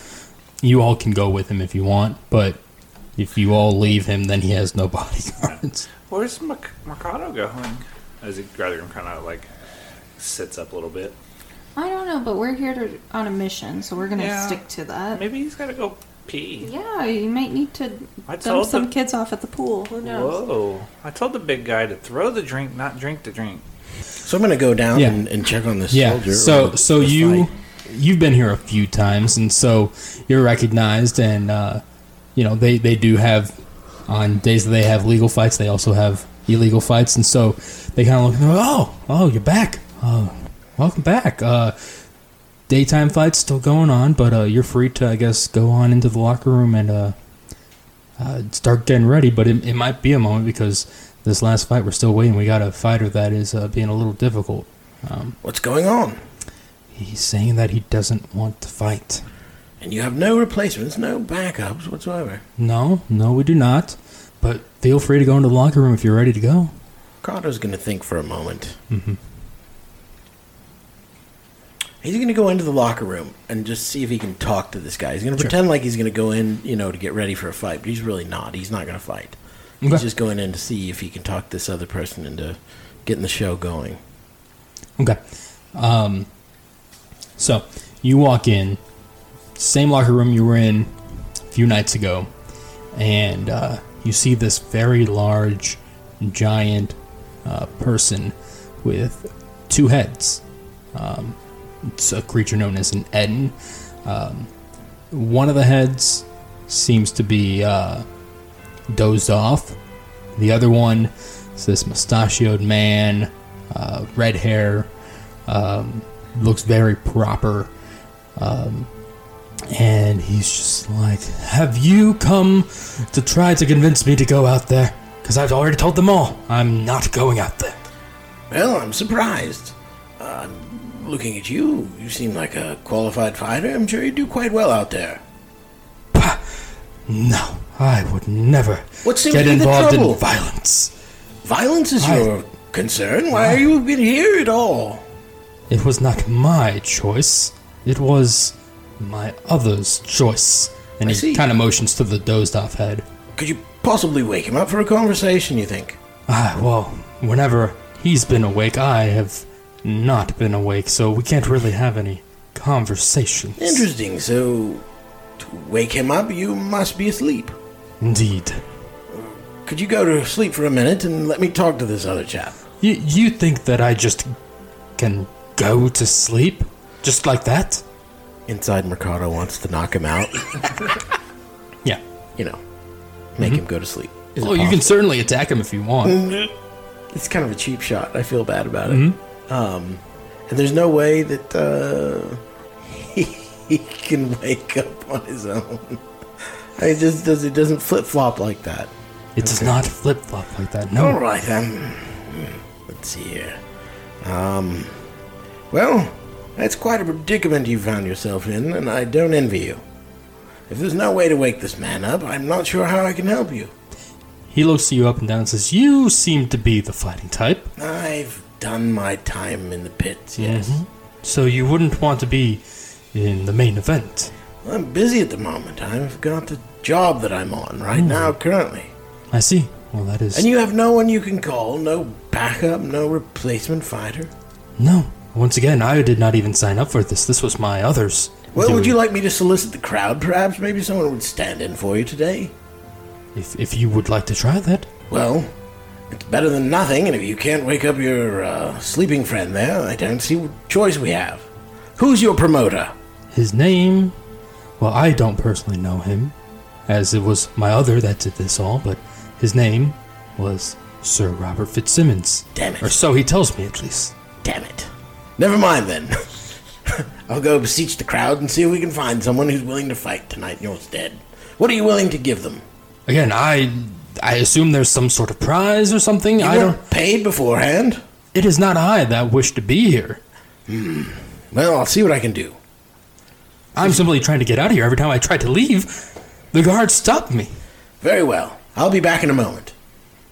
You all can go with him if you want, but if you all leave him, then he has no bodyguards. Where's Merc- Mercado going? As he Razgrim kind of like sits up a little bit. I don't know, but we're here to, on a mission, so we're gonna Yeah. stick to that. Maybe he's gotta go pee. Yeah, you might need to I dump told some them- kids off at the pool. Who knows? Whoa! I told the big guy to throw the drink, not drink the drink. So I'm gonna go down Yeah. and, and check on this yeah. soldier. So or so the you fight. you've been here a few times, and so you're recognized, and uh, you know they they do have on days that they have legal fights, they also have illegal fights, and so they kind of look, oh oh you're back, oh welcome back. Uh, daytime fights still going on, but uh, you're free to I guess go on into the locker room and. Uh, uh, start getting ready, but it, it might be a moment because this last fight we're still waiting. We got a fighter that is uh, being a little difficult. Um, What's going on? He's saying that he doesn't want to fight. And you have no replacements, no backups whatsoever. No, no, we do not. But feel free to go into the locker room if you're ready to go. Carter's gonna think for a moment. Mhm. He's gonna go into the locker room and just see if he can talk to this guy. He's gonna Sure. pretend like he's gonna go in, you know, to get ready for a fight, but he's really not. He's not gonna fight. He's Okay. just going in to see if he can talk this other person into getting the show going. Okay. Um, so you walk in, same locker room you were in a few nights ago, and uh, you see this very large, giant uh, person with two heads. Um, it's a creature known as an Eden. Um, one of the heads seems to be uh, dozed off. The other one is this mustachioed man, uh, red hair, um, looks very proper. Um, and he's just like, Have you come to try to convince me to go out there? Because I've already told them all I'm not going out there. Well, I'm surprised. Uh, looking at you, you seem like a qualified fighter. I'm sure you do quite well out there. Pah! No, I would never What seems get to be the involved in trouble? violence. Violence is I- your concern. Why are you even here at all? It was not my choice, it was my other's choice. And I he see. kind of motions to the dozed off head. Could you possibly wake him up for a conversation, you think? Ah, well, whenever he's been awake, I have not been awake, so we can't really have any conversations. Interesting. So, to wake him up, you must be asleep. Indeed. Could you go to sleep for a minute and let me talk to this other chap? You, you think that I just can go to sleep? Just like that? Inside Mercado wants to knock him out. Yeah. You know, make him go to sleep. Is it Mm-hmm. Oh, you can possible? Mm. certainly attack him if you want. It's kind of a cheap shot. I feel bad about it. Mm-hmm. Um, and there's no way that uh, he can wake up on his own. It just does. It doesn't flip flop like that. It does not flip flop like that. All No. right then. Let's see here. Um, well, that's quite a predicament you found yourself in, and I don't envy you. If there's no way to wake this man up, I'm not sure how I can help you. He looks you up and down and says, You seem to be the fighting type. I've done my time in the pits. Yes. Mhm. So you wouldn't want to be in the main event. I'm busy at the moment. I've got the job that I'm on right now, currently. I see. Well, that is. And you have no one you can call, no backup, no replacement fighter. No. Once again, I did not even sign up for this. This was my others. Well, would doing. you like me to solicit the crowd, perhaps? Maybe someone would stand in for you today? If, if you would like to try that. Well, it's better than nothing, and if you can't wake up your uh, sleeping friend there, I don't see what choice we have. Who's your promoter? His name. Well, I don't personally know him, as it was my other that did this all, but his name was Sir Robert Fitzsimmons. Damn it. Or so he tells me, at least. Damn it. Never mind then. I'll go beseech the crowd and see if we can find someone who's willing to fight tonight in your stead. What are you willing to give them? Again, I. I assume there's some sort of prize or something. You I weren't don't. paid beforehand. It is not I that wish to be here. Well, I'll see what I can do. I'm simply trying to get out of here. Every time I tried to leave, the guard stopped me. Very well. I'll be back in a moment.